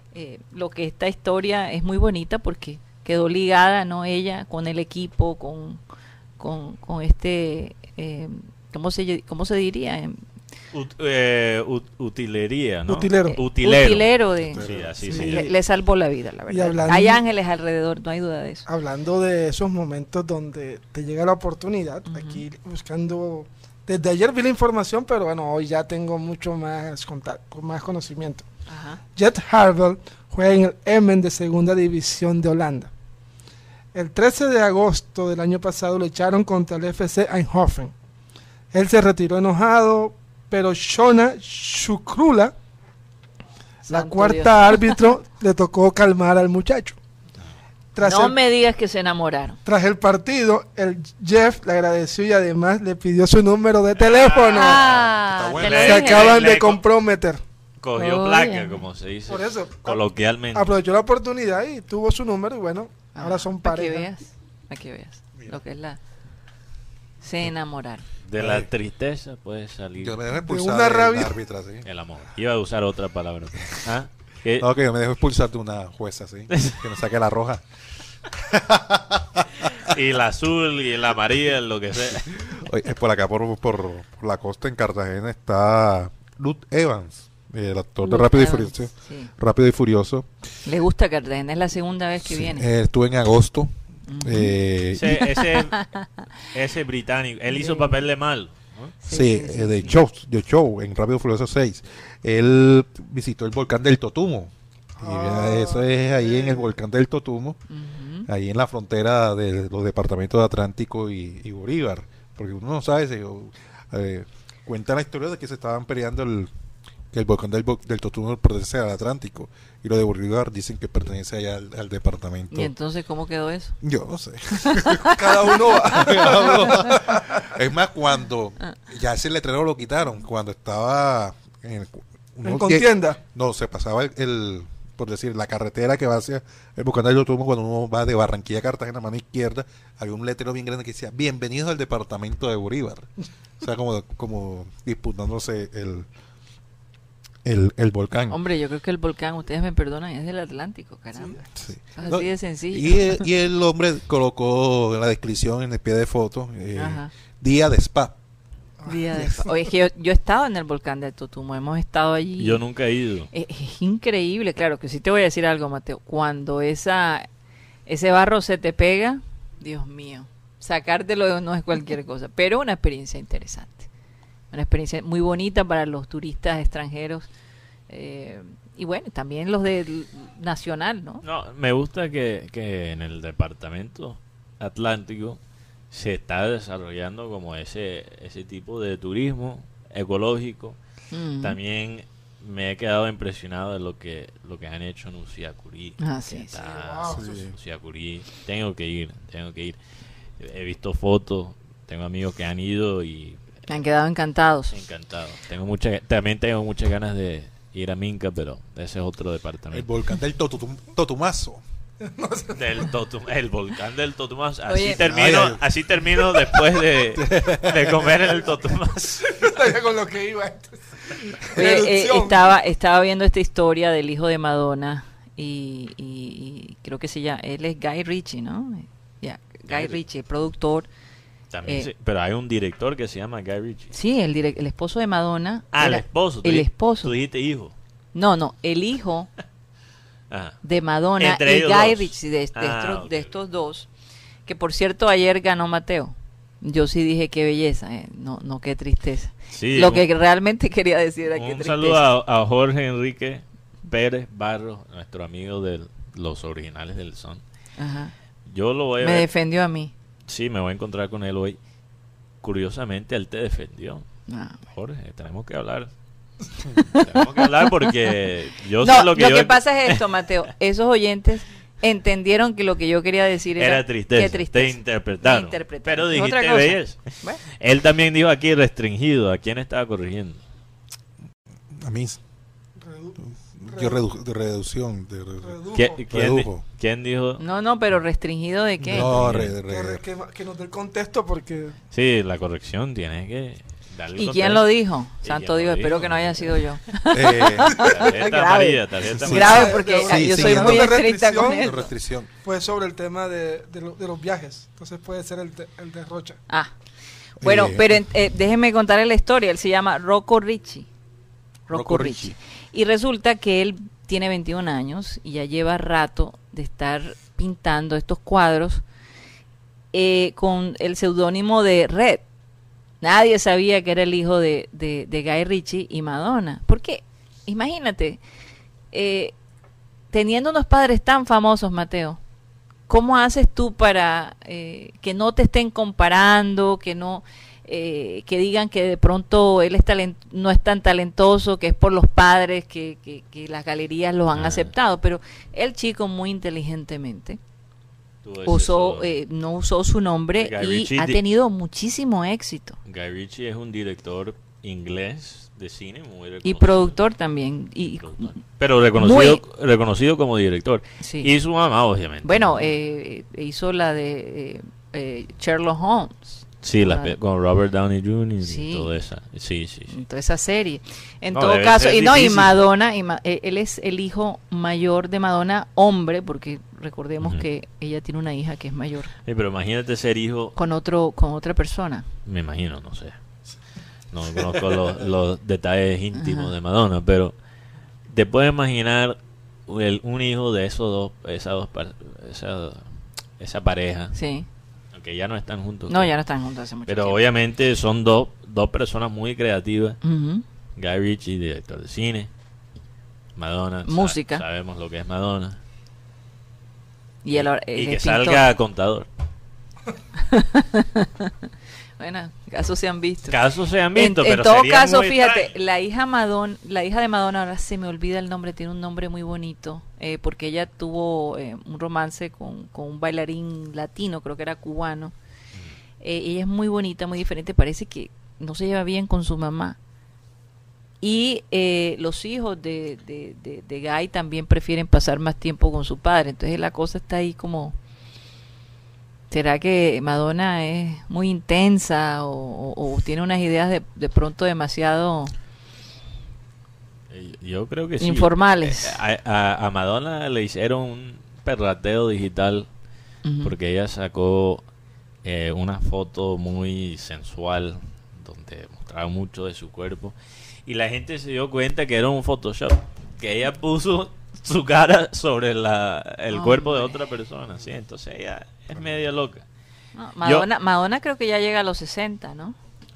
eh, lo que esta historia es muy bonita porque quedó ligada, ¿no? Ella con el equipo, con, con, con este, eh, ¿cómo, se, lle- ¿cómo se diría? Em, Ut- eh, ut- utilería, ¿no? Utilero. Utilero. eh, Utilero de, Sí, así Sí. se le, llama. le salvó la vida, la verdad. hablando- Hay ángeles alrededor, no hay duda de eso. Hablando de esos momentos donde te llega la oportunidad, Ujú. aquí buscando. Desde ayer vi la información, pero bueno, hoy ya tengo mucho más contacto, más conocimiento. Ajá. Jet Harvell juega en el Emmen de Segunda División de Holanda. El 13 de agosto del año pasado lo echaron contra el FC Eindhoven. Él se retiró enojado, pero Shona Shukrula, la Santo Dios. cuarta árbitro, le tocó calmar al muchacho. Tras No el- me digas que se enamoraron. tras el partido, el Jeff le agradeció y además le pidió su número de teléfono. Ah, está te bueno. lo se le- dije. acaban le- de le- comprometer. Cogió Oye. placa, como se dice. Por eso. Coloquialmente. Aprovechó la oportunidad y tuvo su número y bueno, ahora son Para Ah, que pareja. veas, para que veas lo que es la... Se enamoraron. De la tristeza puede salir Eh. Yo me dejo expulsar una de una rabia. árbitra, sí. el amor. Iba a usar otra palabra. ¿Ah? ¿Qué? No, que yo me dejo expulsar de una jueza, sí. Que me saque la roja. Y el azul, y la amarilla, lo que sea. Oye, eh, por acá, por, por, por la costa en Cartagena, está Luke Evans, el actor de Luke Rápido y Evans, Furioso. sí. Rápido y Furioso. Le gusta Cartagena, es la segunda vez que Sí, viene. eh, estuve en agosto. eh, y- Ese, ese, ese británico. Él hizo papel de mal. Sí, Sí, sí, eh, de sí. Show, de Show, en Rápido y Furioso 6. Él visitó el volcán del Totumo. Y Ah, eso es ahí en el volcán del Totumo, Ujú. ahí en la frontera de los departamentos de Atlántico y, y Bolívar. Porque uno no sabe, se, o- eh, cuenta la historia de que se estaban peleando el, que el volcán del, bo- del Totumo pertenece al Atlántico. Y lo de Bolívar dicen que pertenece allá al, al departamento. ¿Y entonces cómo quedó eso? Yo no sé. Cada uno va. Cada uno va. Ah. Es más, cuando ya ese letrero lo quitaron, cuando estaba en, el cu- En unos diez- contienda. No, se pasaba el, el- por decir, la carretera que va hacia eh, el Bucanal del Turismo, cuando uno va de Barranquilla a Cartagena, mano izquierda, había un letrero bien grande que decía, bienvenidos al departamento de Bolívar. O sea, como, como disputándose el, el, el volcán. Hombre, yo creo que el volcán, ustedes me perdonan, es del Atlántico, caramba. Sí. Así No, de sencillo. Y el, y el hombre colocó la descripción en el pie de foto, eh, Ajá. día de spa. Ah, Día de fa- Oye, es que yo, yo he estado en el volcán de Totumo, hemos estado allí. Yo nunca he ido. Es, es increíble, claro, que sí te voy a decir algo, Mateo. Cuando esa ese barro se te pega, Dios mío, sacártelo no es cualquier cosa, pero una experiencia interesante. Una experiencia muy bonita para los turistas extranjeros eh, y bueno, también los de nacional, ¿no? No, me gusta que, que en el departamento atlántico se está desarrollando como ese, ese tipo de turismo ecológico. Mm. También me he quedado impresionado de lo que, lo que han hecho en Usiacurí. Ah, sí, sí. Está- Wow. Sí. Usiacurí. Tengo que ir, tengo que ir. He visto fotos, tengo amigos que han ido y Me han quedado encantados. encantado. Tengo mucha, también tengo muchas ganas de ir a Minca, pero ese es otro El departamento. volcán del Totutum- Totumazo. Del Totum- el volcán del Totumas. Así Oye. termino, Ay, ay. así termino después de, de comer el Totumas. Estaría con lo que iba. Oye, eh, Erupción. estaba, estaba viendo esta historia del hijo de Madonna y, y- y creo que se llama, él es Guy Ritchie, ¿no? Ya, Guy Ritchie, el productor, También Eh. sí, pero hay un director que se llama Guy Ritchie. Sí, el, direc- el esposo de Madonna. Ah, el era- esposo. tú El di- esposo. Tú dijiste hijo. No, no, el hijo Ajá. de Madonna Entre y ellos Guy dos. Ritchie, de, de Ah, estos, ok. de estos dos. Que por cierto, ayer ganó Mateo. Yo sí dije qué belleza, eh, no, no qué tristeza. Sí, Lo un- que realmente quería decir era qué Un tristeza. saludo a, a Jorge Enrique Pérez Barros, nuestro amigo de los originales del son. Ajá. Yo lo voy a Me ver. defendió a mí. Sí, me voy a encontrar con él hoy. Curiosamente, él te defendió. Ah. Jorge, tenemos que hablar. tenemos que hablar porque yo no, sé lo que yo- pasa es esto, Mateo. Esos oyentes entendieron que lo que yo quería decir era, Era tristeza. qué Te interpretaron. Me interpretaron. Pero Es otra dijiste cosa. belleza. Bueno, Él también dijo aquí restringido. ¿A quién estaba corrigiendo? A mí. Yo redu- de reducción. De re- Redujo. ¿Qui- ¿Quién, di- Redujo. quién dijo? no, no, pero restringido de qué. No, re- Que, re- re- que- que nos dé el contexto porque Sí, la corrección tiene que darle ¿Y contexto. quién lo dijo? Ella Santo lo Dios, dijo. espero que no haya sido yo. eh, Tarjeta Grave. amarilla, tarjeta Sí. amarilla. Grave porque Sí, ah, yo sí, soy no. muy De estricta con restricción, de él. restricción. fue sobre el tema de, de lo- de los viajes. Entonces puede ser el, de- el de Rocha. Ah. Bueno, Eh. pero en- eh, déjenme contarle la historia. Él se llama Rocco Ricci. Rocco, Rocco Ricci. Ricci. Y resulta que él tiene 21 años y ya lleva rato de estar pintando estos cuadros eh, con el seudónimo de Red. Nadie sabía que era el hijo de, de- de Guy Ritchie y Madonna. Porque, imagínate, eh, teniendo unos padres tan famosos, Mateo, ¿cómo haces tú para eh, que no te estén comparando, que no eh, que digan que de pronto él es talen- no es tan talentoso, que es por los padres, que, que- que las galerías los han Ah. aceptado? Pero el chico muy inteligentemente Tuvo ese usó, solo. eh, no usó su nombre y Guy Ritchie ha di- tenido muchísimo éxito. Guy Ritchie es un director inglés de cine muy Y reconocido. productor también. Y, Productor. Pero reconocido, Muy- reconocido como director. sí. Y su mamá, obviamente. Bueno, eh, hizo la de eh, eh, Sherlock Holmes, Sí, la claro. pe- con Robert Downey Jr. Sí. Mm. y toda esa. Sí, sí, sí. toda esa serie. En No, todo debe caso, ser y no, y difícil. Madonna, y ma- eh, él es el hijo mayor de Madonna, hombre, porque recordemos Ujú. que ella tiene una hija que es mayor, Eh, pero imagínate ser hijo, con otro con otra persona. me imagino, no sé. No conozco los, los detalles íntimos de Madonna, pero te puedes imaginar el- un hijo de esos dos, esas dos, par- esa, esa pareja, Sí. aunque ya no están juntos. No, creo. ya no están juntos hace mucho Pero tiempo. obviamente son dos, dos personas muy creativas. Ujú. Guy Ritchie, director de cine. Madonna. sa- Música. sabemos lo que es Madonna. Y, él ahora- él Y es que pintor. salga contador. Bueno, casos se han visto. Casos se han En- visto, en, pero todo sería caso, muy fíjate, extraño. la hija Madonna, la hija de Madonna, ahora se me olvida el nombre, tiene un nombre muy bonito, eh, porque ella tuvo eh, un romance con, con un bailarín latino, creo que era cubano. Eh, ella es muy bonita, muy diferente, parece que no se lleva bien con su mamá. Y eh, los hijos de, de, de- de Guy también prefieren pasar más tiempo con su padre, entonces la cosa está ahí como... ¿Será que Madonna es muy intensa o, o- o tiene unas ideas de, de pronto demasiado... Eh, Yo creo que sí. Informales. Eh, A, a- a Madonna le hicieron un perrateo digital Ujú. porque ella sacó eh, una foto muy sensual donde mostraba mucho de su cuerpo y la gente se dio cuenta que era un Photoshop, que ella puso su cara sobre la, el Hombre. cuerpo de otra persona, ¿sí? entonces ella es media loca. No, Madonna, Madonna creo que ya llega a los 60, ¿no?